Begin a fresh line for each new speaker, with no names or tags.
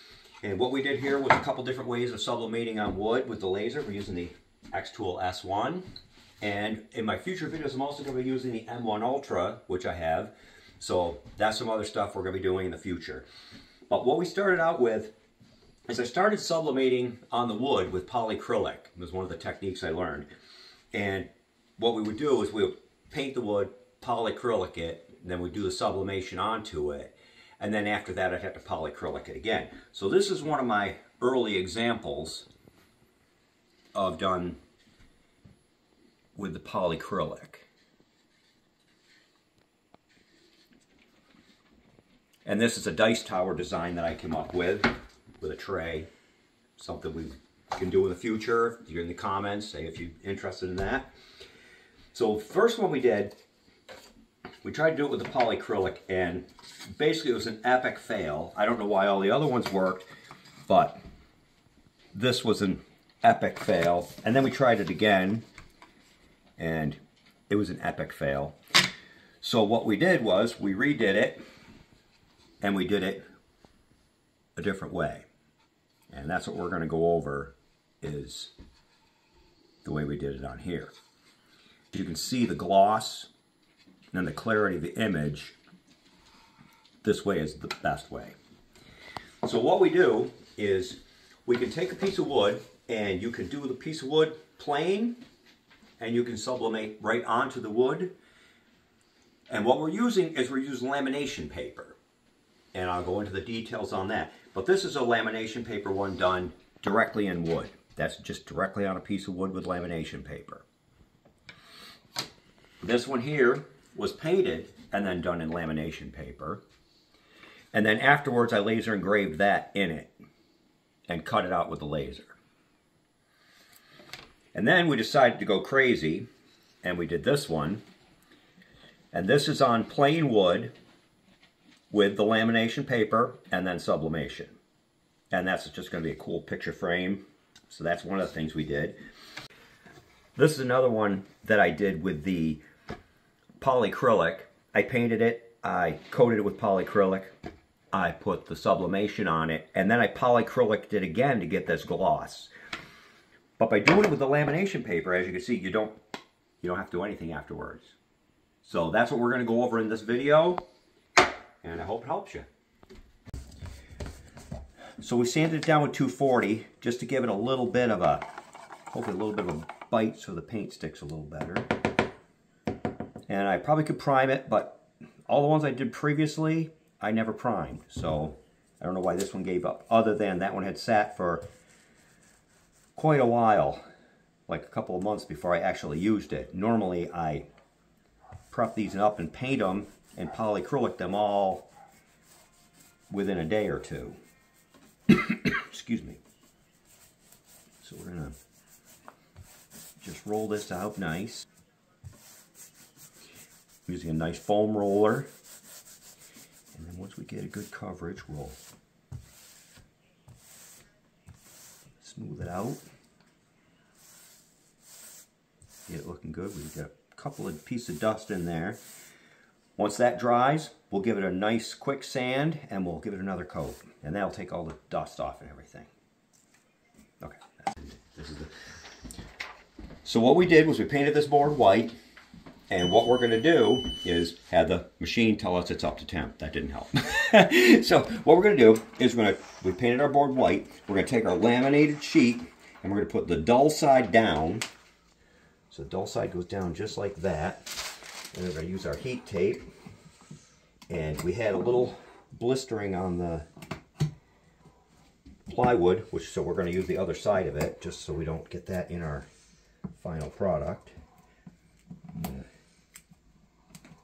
And what we did here was a couple different ways of sublimating on wood with the laser. We're using the Xtool S1. And in my future videos, I'm also going to be using the M1 Ultra, which I have. So that's some other stuff we're going to be doing in the future. But what we started out with is I started sublimating on the wood with polycrylic. It was one of the techniques I learned. And what we would do is we would paint the wood, polycrylic it, then we'd do the sublimation onto it. And then after that, I'd have to polycrylic it again. So this is one of my early examples of done with the polycrylic. And this is a dice tower design that I came up with tray. Something we can do in the future. You're in the comments, say if you're interested in that. So first one we did, we tried to do it with the polycrylic and basically it was an epic fail. I don't know why all the other ones worked, but this was an epic fail. And then we tried it again and it was an epic fail. So what we did was we redid it and we did it a different way. And that's what we're going to go over is the way we did it on here. You can see the gloss and the clarity of the image. This way is the best way. So what we do is we can take a piece of wood and you can do the piece of wood plain and you can sublimate right onto the wood. And what we're using is we're using lamination paper and I'll go into the details on that. But this is a lamination paper one done directly in wood. That's just directly on a piece of wood with lamination paper. This one here was painted and then done in lamination paper. And then afterwards I laser engraved that in it and cut it out with the laser. And then we decided to go crazy and we did this one. And this is on plain wood with the lamination paper and then sublimation. And that's just going to be a cool picture frame. So that's one of the things we did. This is another one that I did with the polycrylic. I painted it, I coated it with polycrylic, I put the sublimation on it, and then I polycryliced it again to get this gloss. But by doing it with the lamination paper, as you can see, you don't you don't have to do anything afterwards. So that's what we're going to go over in this video and I hope it helps you. So we sanded it down with 240 just to give it a little bit of a, hopefully a little bit of a bite so the paint sticks a little better. And I probably could prime it, but all the ones I did previously, I never primed. So I don't know why this one gave up, other than that one had sat for quite a while, like a couple of months before I actually used it. Normally I prep these up and paint them and polycrylic them all within a day or two. Excuse me. So we're going to just roll this out nice. Using a nice foam roller. And then once we get a good coverage, we'll smooth it out. Get it looking good. We've got a couple of pieces of dust in there. Once that dries, we'll give it a nice quick sand and we'll give it another coat. And that'll take all the dust off and everything. Okay, this is the... So what we did was we painted this board white and what we're going to do is have the machine tell us it's up to temp. That didn't help. so what we're going to do is we're going to, we painted our board white. We're going to take our laminated sheet and we're going to put the dull side down. So the dull side goes down just like that. And we're going to use our heat tape. And we had a little blistering on the plywood, which so we're going to use the other side of it, just so we don't get that in our final product.